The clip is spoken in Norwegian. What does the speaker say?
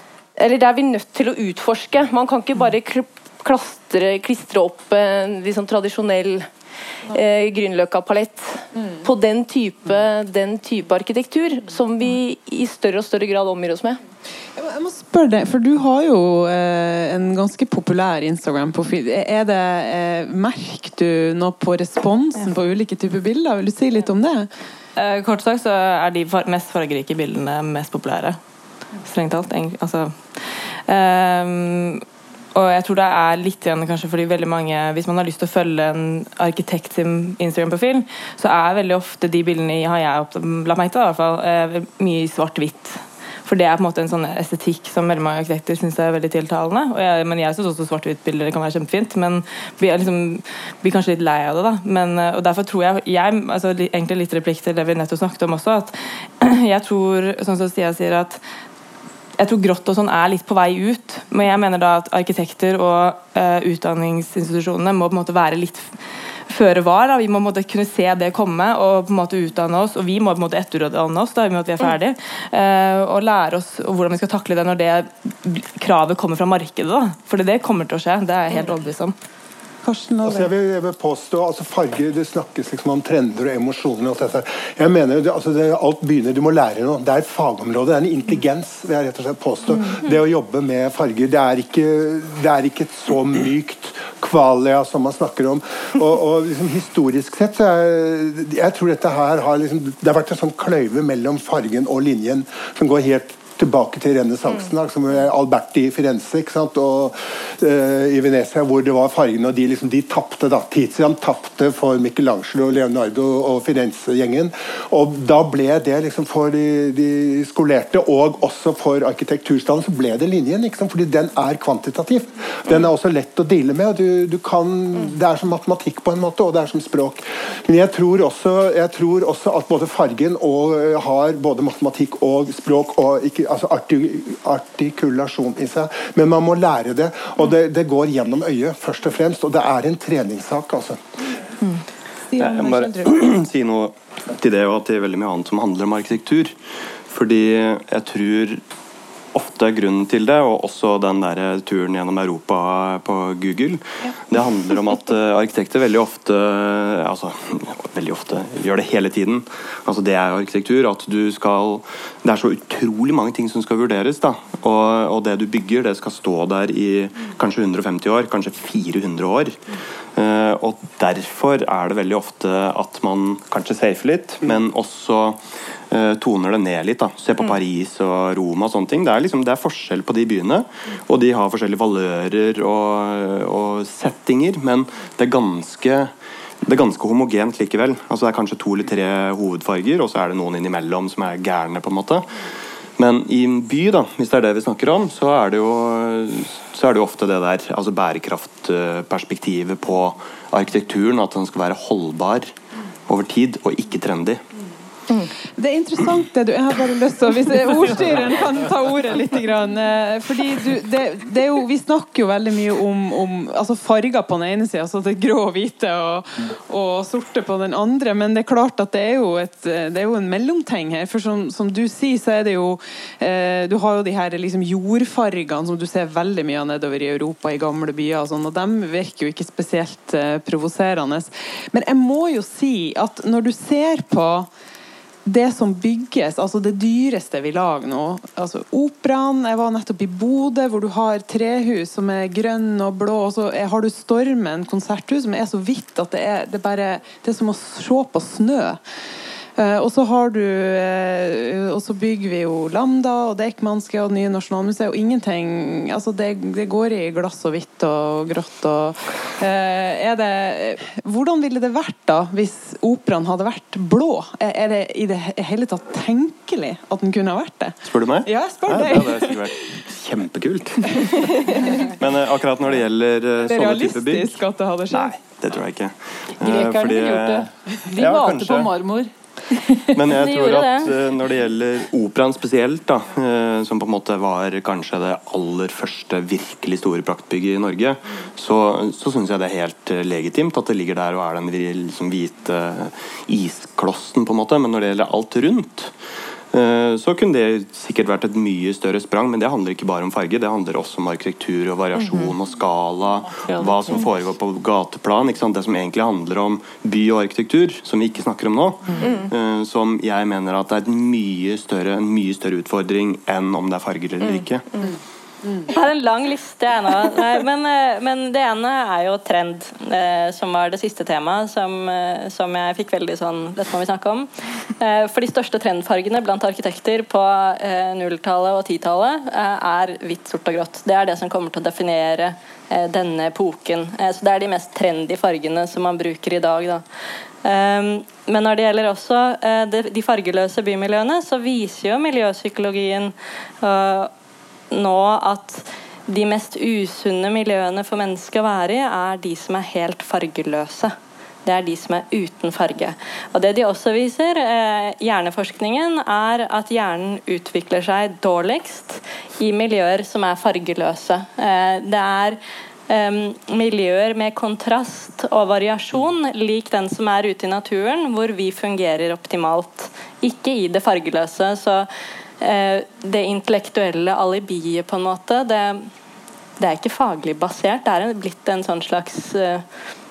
Eller der er vi nødt til å utforske. Man kan ikke bare klastre, klistre opp en liksom tradisjonell eh, Grünerløkka-palett på den type, den type arkitektur som vi i større og større grad omgir oss med. Jeg må- Jeg må spørre deg, for du har jo eh, en ganske populær Instagram-profil. Er det, eh, Merker du noe på responsen på ulike typer bilder? Vil du si litt om det? Eh, Kort sagt så er de mest fargerike bildene mest populære. Strengt talt. Altså, ehm, og jeg tror det er litt igjen kanskje fordi veldig mange Hvis man har lyst til å følge en arkitekt sin Instagram-profil, så er veldig ofte de bildene har jeg lagt meg til, i hvert fall, eh, mye svart-hvitt. For det er på en måte en sånn estetikk som veldig mange arkitekter syns er veldig tiltalende. Jeg, men jeg syns også svart-hvitt-bilder kan være kjempefint, men vi er liksom, blir kanskje litt lei av det. da. Men, eh, og Derfor tror jeg, jeg altså egentlig litt replikk til det vi nettopp snakket om også, at jeg tror, sånn som Stia sier, at jeg tror grått og sånn er litt på vei ut. Men jeg mener da at arkitekter og uh, utdanningsinstitusjonene må på en måte være litt føre var. Vi må måte kunne se det komme og på en måte utdanne oss. Og vi må på en måte etterutdanne oss da, at vi er ferdig. Uh, og lære oss hvordan vi skal takle det når det kravet kommer fra markedet. For det kommer til å skje. Det er jeg helt overbevist om. Karsten Altså, jeg, vil, jeg vil påstå altså farger, Det snakkes liksom om trender og emosjoner. og alt. Jeg mener, det, altså, det, Alt begynner, Du må lære noe. Det er et fagområde. Det er en intelligens. vil jeg rett og slett påstå. Det å jobbe med farger, det er ikke, det er ikke et så mykt kvalia som man snakker om. Og, og liksom, Historisk sett så er, jeg tror dette her har liksom, det har vært en sånn kløyve mellom fargen og linjen som går helt tilbake til renessansen, da, som er Alberti i Firenze ikke sant? og uh, i Venezia, hvor det var fargene, og de liksom, de tapte. Tizian tapte for Michelangelo, Leonardo og Firenze-gjengen. Og da ble det liksom for de, de skolerte, og også for arkitekturstanden, så ble det linjen. ikke sant? Fordi den er kvantitativ. Den er også lett å deale med. og du, du kan, Det er som matematikk på en måte, og det er som språk. Men jeg tror også, jeg tror også at både fargen og, eh, har både matematikk og språk og ikke, altså artikulasjon i seg. Men man må lære det, og det, det går gjennom øyet først og fremst. Og det er en treningssak, altså. Jeg må bare si noe til det og at det er veldig mye annet som handler om arkitektur. Fordi jeg tror ofte grunnen til det, og også den der turen gjennom Europa på Google. Det handler om at uh, arkitekter veldig ofte altså veldig ofte gjør det hele tiden. Altså Det er arkitektur. at du skal Det er så utrolig mange ting som skal vurderes. da, og, og det du bygger, det skal stå der i kanskje 150 år, kanskje 400 år. Uh, og derfor er det veldig ofte at man kanskje safer litt, men også uh, toner det ned litt. da, Se på Paris og Roma og sånne ting. Det er, liksom, det er forskjell på de byene, og de har forskjellige valører og, og settinger, men det er ganske det er ganske homogent likevel. Altså Det er kanskje to eller tre hovedfarger, og så er det noen innimellom som er gærne. på en måte. Men i en by, da, hvis det er det vi snakker om, så er det jo, er det jo ofte det der altså bærekraftperspektivet på arkitekturen. At den skal være holdbar over tid, og ikke trendy. Det er interessant det du Jeg har bare lyst til Hvis ordstyreren kan ta ordet litt. Grann, eh, fordi du, det, det jo, Vi snakker jo veldig mye om, om altså farger på den ene sida, altså det grå og hvite og, og, sorte på den andre. Men det er klart at det er jo, et, det er jo en mellomting her. For som, som, du sier, så er det jo eh, Du har jo de her liksom jordfargene som du ser veldig mye av nedover i Europa, i gamle byer og sånn, og de virker jo ikke spesielt eh, provoserende. Men jeg må jo si at når du ser på det som bygges, altså det dyreste vi lager nå altså Operaen Jeg var nettopp i Bodø, hvor du har trehus som er grønne og blå. Og så har du Stormen konserthus, som er så hvitt at det er, det bare, det er som å se på snø. Eh, og så har du eh, Og så bygger vi jo Lambda og Deichmanske og det nye Nasjonalmuseet, og ingenting Altså, det, det, går i glass og hvitt og grått og eh, Er det Hvordan ville det vært da hvis operaen hadde vært blå? Er det i det hele tatt tenkelig at den kunne ha vært det? Spør du meg? Ja, jeg spør ja, deg. Det hadde sikkert vært kjempekult. Men akkurat når det gjelder sånne typer bygg Det er realistisk at det hadde skjedd? Nei, det tror jeg ikke. Grekerne ville gjort det. De ja, malte på marmor. Men jeg tror at. Eh, når det gjelder operaen spesielt, da, eh, som på en måte var kanskje det aller første virkelig store praktbygget i Norge, så, så syns jeg det er helt eh, legitimt at det ligger der og er den liksom hvite isklossen, på en måte. Men når det gjelder alt rundt, så kunne det sikkert vært et mye større sprang, men det handler ikke bare om farge. Det handler også om arkitektur og variasjon mhm. og skala. Hva som foregår på gateplan. Det som egentlig handler om by og arkitektur, som vi ikke snakker om nå. Mm. Som jeg mener at er er mye større, en mye større utfordring enn om det er farger eller mm. ikke. Mm. Jeg har en lang liste. Men, eh, men, det ene er jo trend, eh, som var det siste temaet, som, eh, som, jeg fikk veldig sånn Dette må vi snakke om. For de største trendfargene blant arkitekter på nulltallet og titallet er hvitt, sort og grått. Det er det som kommer til å definere denne epoken. Så det er de mest trendy fargene som man bruker i dag. Da. Men når det gjelder også de fargeløse bymiljøene, så viser jo miljøpsykologien nå at de mest usunne miljøene for mennesker å være i, er de som er helt fargeløse. Det er de som er uten farge. Og Det de også viser, eh, hjerneforskningen, er at hjernen utvikler seg dårligst i miljøer som er fargeløse. Eh, det er Um, miljøer med kontrast og variasjon, lik den som er ute i naturen, hvor vi fungerer optimalt. Ikke i det fargeløse. så det intellektuelle alibiet, på en måte, det, det, er ikke faglig basert. Det er blitt en sånn slags uh,